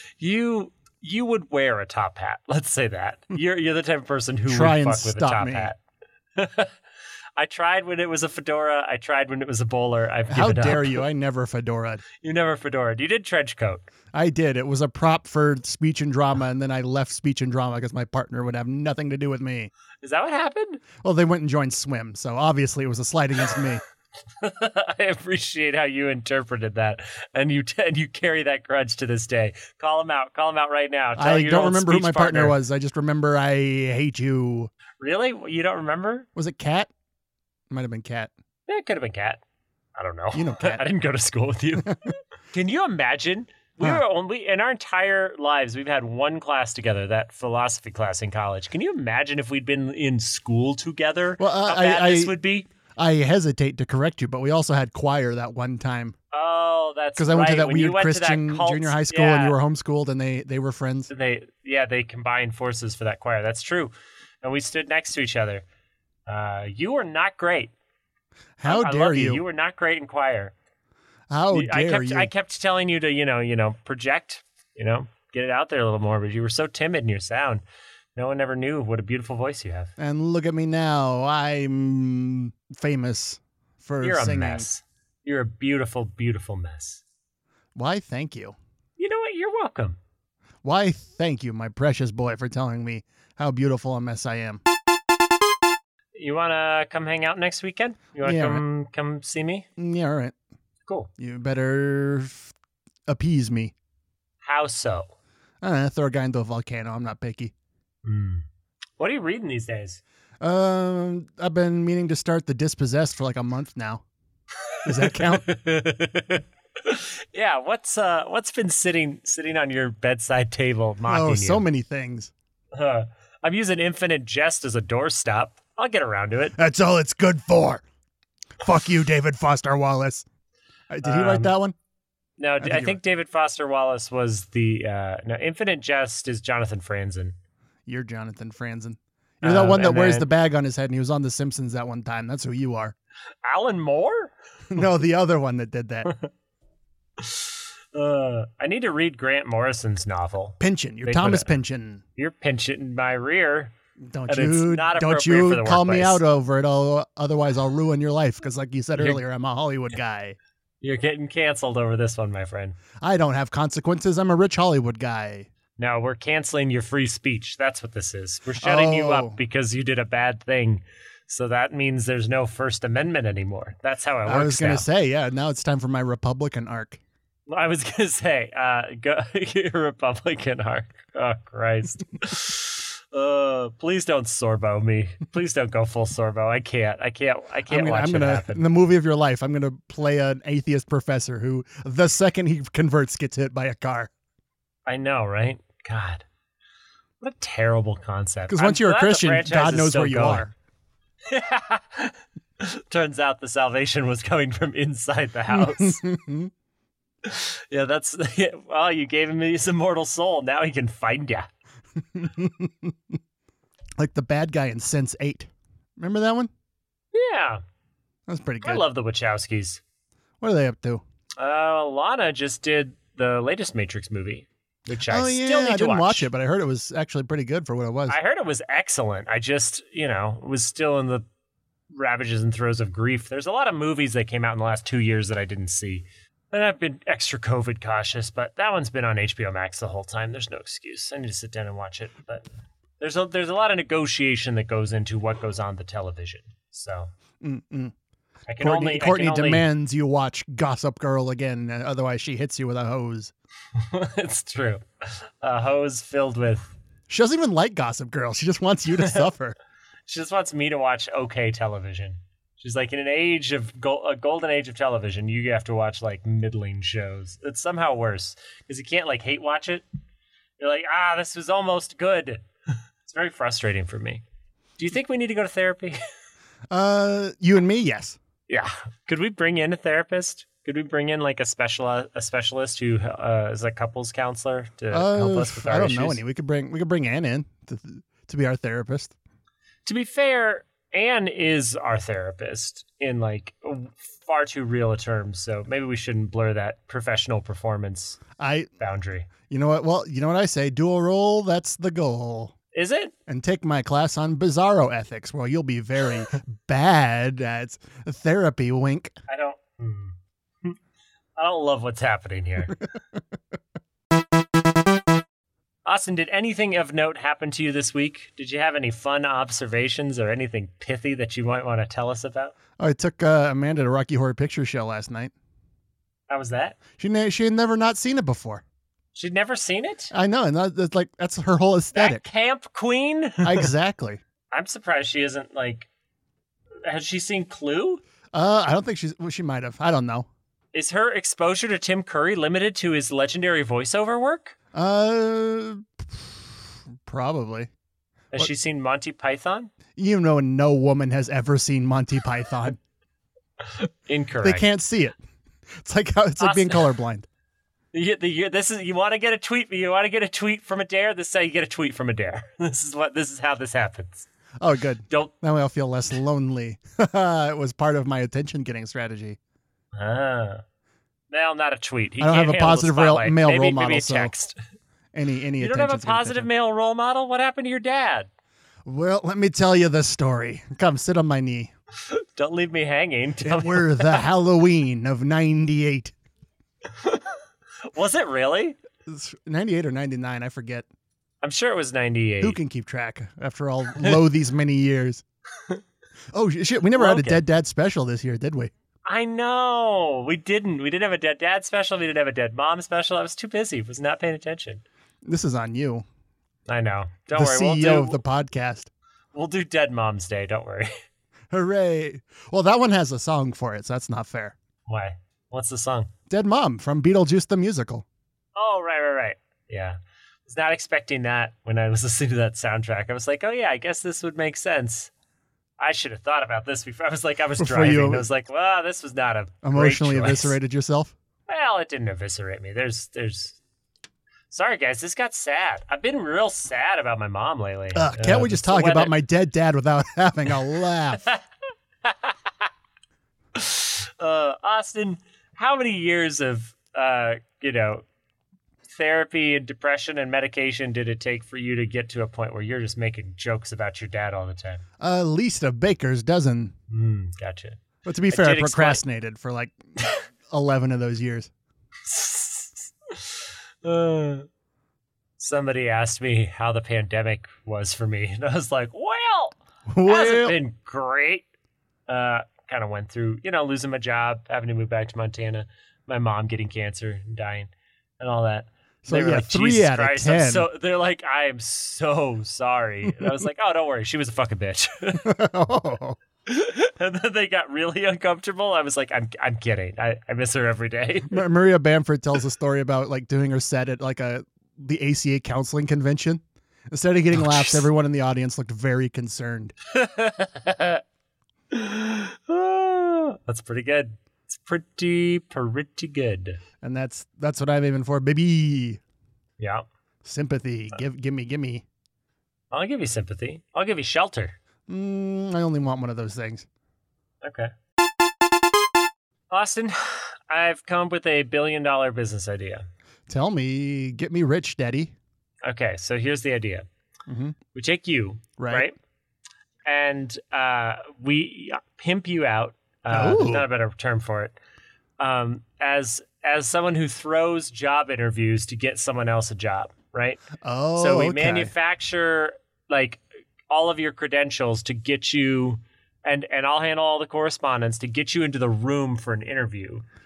You you would wear a top hat. Let's say that you're you're the type of person who Hmm. Try would and fuck with a stop top me. hat. I tried when it was a fedora. I tried when it was a bowler. I've How given up. dare you? I never fedora'd. You never fedora. You did trench coat. I did. It was a prop for speech and drama, and then I left speech and drama because my partner would have nothing to do with me. Is that what happened? Well, they went and joined swim, so obviously it was a slight against me. I appreciate how you interpreted that, and you and you carry that grudge to this day. Call him out. Call him out right now. Tell I your don't old remember who speech my partner. was. I just remember I hate you. Really? You don't remember? Was it Kat? Might have been Kat. That could have been Cat. I don't know. You know Kat. I didn't go to school with you. Can you imagine? We Huh. were only in our entire lives. We've had one class together, that philosophy class in college. Can you imagine if we'd been in school together? Well, uh, how I- bad this I- would be. I hesitate to correct you, but we also had choir that one time Oh, that's because I went to right. that When you weird went to that Christian cult- junior high school, and yeah. you were homeschooled, and they they were friends. And they yeah they combined forces for that choir. That's true. And we stood next to each other. Uh, you were not great. How I dare love you? You were not great in choir. How Y- Oh, dare I kept you? I kept telling you to you know you know project you know get it out there a little more, but you were so timid in your sound. No one ever knew what a beautiful voice you have. and look at me now. I'm famous for You're a singing. mess. You're a beautiful, beautiful mess. Why thank you. You know what? You're welcome. Why thank you, my precious boy, for telling me how beautiful a mess I am. You wanna come hang out next weekend? You wanna Yeah, come come see me? Mm, Yeah, all right. Cool. You better f- appease me. How so? Uh, throw a guy into a volcano. I'm not picky. Hmm. What are you reading these days? Um, I've been meaning to start the Dispossessed for like a month now. Does that count? yeah, what's uh what's been sitting sitting on your bedside table mocking oh, you? so many things. Huh. I'm using Infinite Jest as a doorstop. I'll get around to it. That's all it's good for. Fuck you, David Foster Wallace. Uh, Did he Um, write that one? No, I think think, you're right. David Foster Wallace was the uh, no Infinite Jest is Jonathan Franzen. You're Jonathan Franzen. You're that one Um, that and wears then- the bag on his head, and he was on The Simpsons that one time. That's who you are. Alan Moore. no, the other one that did that. Uh, I need to read Grant Morrison's novel. Pynchon. You're They put Thomas it- Pynchon. You're pinching my rear. Don't And it's you not don't appropriate for you the call me workplace. out over it, or otherwise I'll ruin your life. Because like you said You're- earlier, I'm a Hollywood guy. You're getting canceled over this one, my friend. I don't have consequences. I'm a rich Hollywood guy. No, we're canceling your free speech. That's what this is. We're shutting you Oh. up because you did a bad thing. So that means there's no First Amendment anymore. That's how it I works. was gonna now. say, yeah. Now it's time for my Republican arc. I was gonna say, uh, go you're Republican arc. Oh Christ. uh, please don't sorbo me. Please don't go full sorbo. I can't. I can't. I can't I mean, watch I'm gonna it happen. in the movie of your life. I'm gonna play an atheist professor who, the second he converts, gets hit by a car. I know, right? God, what a terrible concept. Because I'm once you're a glad the Christian, franchise God is knows still where you going. are. Turns out the salvation was coming from inside the house. yeah, that's yeah, well, you gave him his immortal soul. Now he can find you. like the bad guy in Sense Eight. Remember that one? Yeah, That was pretty I good. love the Wachowskis. what are they up to? Uh, Lana just did the latest Matrix movie, which I oh yeah, still need I to didn't watch. watch it, but I heard it was actually pretty good for what it was. I heard it was excellent. I just, you know, was still in the ravages and throes of grief. There's a lot of movies that came out in the last two years that I didn't see. And I've been extra COVID cautious, but that one's been on HBO Max the whole time. There's no excuse. I need to sit down and watch it. But there's a, there's a lot of negotiation that goes into what goes on the television. So Mm-mm. I can Mm, Courtney, only I can Courtney only- demands you watch Gossip Girl again, uh, otherwise she hits you with a hose. it's true. A hose filled with She doesn't even like Gossip Girl. She just wants you to suffer. She just wants me to watch okay television. She's like, in an age of go- a golden age of television, you have to watch like middling shows. It's somehow worse because you can't like hate watch it. You're like, ah, this was almost good. it's very frustrating for me. Do you think we need to go to therapy? Uh, you and me, yes. yeah. Could we bring in a therapist? Could we bring in like a special a specialist who uh, is a couples counselor to help Uh, us with our I don't issues? know any. We could bring we could bring Ann in to, to be our therapist. to be fair, Anne is our therapist in like far too real a term, so maybe we shouldn't blur that professional performance I boundary. you know what? Well, you know what I say. Dual role, that's the goal. Is it? And take my class on bizarro ethics, where you'll be very bad at therapy. Wink. I don't. hmm. I don't love what's happening here. Austin, did anything of note happen to you this week? Did you have any fun observations or anything pithy that you might want to tell us about? Oh, I took uh, Amanda to Rocky Horror Picture Show last night. How was that? She ne- she had never not seen it before. She'd never seen it? I know, and that, that's like that's her whole That aesthetic. camp queen? exactly. I'm surprised she isn't like. Has she seen Clue? Uh, I don't think she's. Well, she might have. I don't know. Is her exposure to Tim Curry limited to his legendary voiceover work? Uh, probably. Has What- she seen Monty Python? You know, no woman has ever seen Monty Python. they Incorrect. can't see it. It's like how it's like being colorblind. You get the you- this is you want to get a tweet. You want to get a tweet from a dare. This is how you get a tweet from a dare. This is what this is how this happens. Oh, good. Don't. Now I'll feel less lonely. it was part of my attention getting strategy. Ah. Well, not a tweet. He I don't can't have a handle the positive rel- spotlight. male maybe, role Maybe model, a so text. Any any you don't attention? have a positive male role model. What happened to your dad? Well, let me tell you the story. Come sit on my knee. Don't leave me hanging. Tell It me- were the Halloween of '98. was it really? 98 or 99, I forget. I'm sure it was 98. Who can keep track after all lo these many years? Oh sh- shit, we never had a Logan. Dead Dad special this year, did we? I know. We didn't. We didn't have a dead dad special. We didn't have a dead mom special. I was too busy. Was not paying attention. This is on you. I know. Don't the worry. CEO we'll do, of the podcast. we'll do Dead Mom's Day. Don't worry. Hooray. Well, that one has a song for it, so that's not fair. Why? What's the song? Dead Mom from Beetlejuice the Musical. Oh, right, right, right. Yeah. I was not expecting that when I was listening to that soundtrack. I was like, oh, yeah, I guess this would make sense. I should have thought about this before. I was like, I was Before driving. you- I was like, wow, this was not a great Emotionally choice." eviscerated yourself. Well, it Hmm. didn't eviscerate me. There's, there's. Sorry, guys, this got sad. I've been real sad about my mom lately. Ugh, Uh, can't we just it's the talk weather. about my dead dad without having a laugh? uh, Austin, how many years of uh, you know therapy and depression and medication did it take for you to get to a point where you're just making jokes about your dad all the time? At least a baker's dozen. Mm, gotcha. But to be fair, I did explain- procrastinated for like 11 of those years. Uh, somebody asked me how the pandemic was for me, and I was like, "Well, Well, hasn't been great." Uh, kind of went through, you know, losing my job, having to move back to Montana, my mom getting cancer and dying, and all that. so they were yeah, like, three Jesus out Christ, of I'm ten. so they're like, I am so sorry. And I was like, oh, don't worry, she was a fucking bitch. Oh. and then they got really uncomfortable. I was like, I'm I'm kidding. I, I miss her every day. Ma- Maria Bamford tells a story about like doing her set at like a the ACA counseling convention. Instead of getting Oh, laughs, jeez. everyone in the audience looked very concerned. Ah, That's pretty good. It's pretty pretty good. And that's that's what I'm aiming for, baby. Yeah. Uh. Sympathy. Give give me, give me. I'll give you sympathy. I'll give you shelter. Mm, I only want one of those things. Okay. Austin, I've come up with a billion dollar business idea. Tell me, get me rich, daddy. Okay, so here's the idea. Mhm. We take you, Right. right? And uh, we pimp you out. Uh, Ooh. there's not a better term for it. Um, as as someone who throws job interviews to get someone else a job, right? Oh, so we okay. manufacture like all of your credentials to get you, and and I'll handle all the correspondence to get you into the room for an interview.